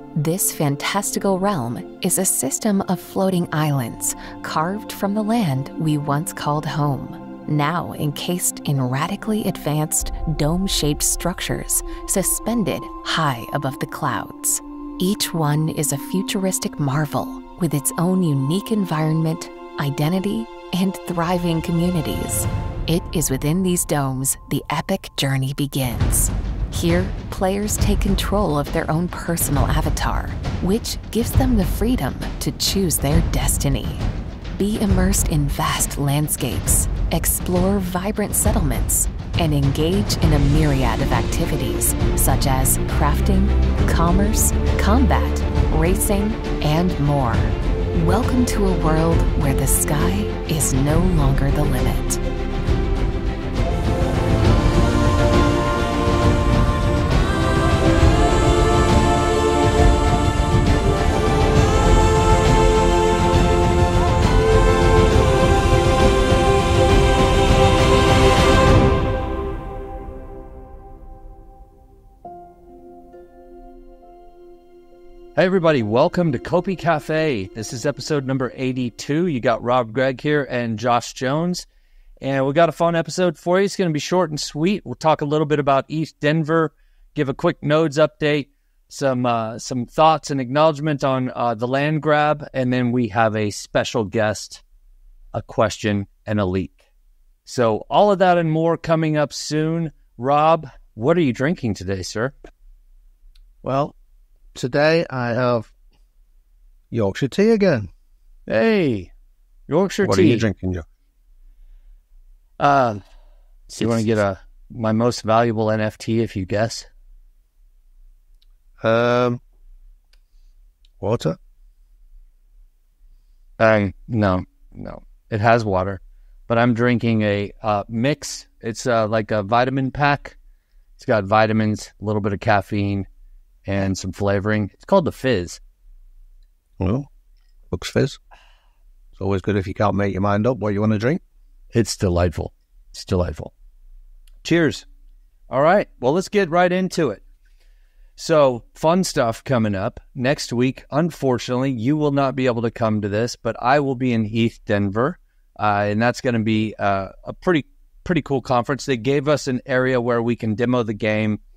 This fantastical realm is a system of floating islands carved from the land we once called home, now encased in radically advanced dome shaped structures suspended high above the clouds. Each one is a futuristic marvel with its own unique environment, identity, and thriving communities. It is within these domes the epic journey begins. Here, players take control of their own personal avatar, which gives them the freedom to choose their destiny. Be immersed in vast landscapes, explore vibrant settlements, and engage in a myriad of activities such as crafting, commerce, combat, racing, and more. Welcome to a world where the sky is no longer the limit. Hey, everybody, welcome to Copi Cafe. This is episode number 82. You got Rob Gregg here and Josh Jones. And we got a fun episode for you. It's going to be short and sweet. We'll talk a little bit about ETH Denver, give a quick nodes update, some uh, some thoughts and acknowledgement on uh, the land grab, and then we have a special guest, a question, and a leak. So, all of that and more coming up soon. Rob, what are you drinking today, sir? Well, today I have Yorkshire tea again. Hey, Yorkshire what tea. What are you drinking, Joe? Uh, so you want to get a my most valuable NFT if you guess? Um, water. Um, no, no, it has water, but I'm drinking a uh, mix. It's uh, like a vitamin pack. It's got vitamins, a little bit of caffeine, and some flavoring. It's called the Fizz. Well, looks fizz. It's always good if you can't make your mind up what you want to drink. It's delightful. It's delightful. Cheers. All right. Well, let's get right into it. So, fun stuff coming up next week. Unfortunately, you will not be able to come to this, but I will be in ETH, Denver, uh, and that's going to be uh, a pretty pretty cool conference. They gave us an area where we can demo the game.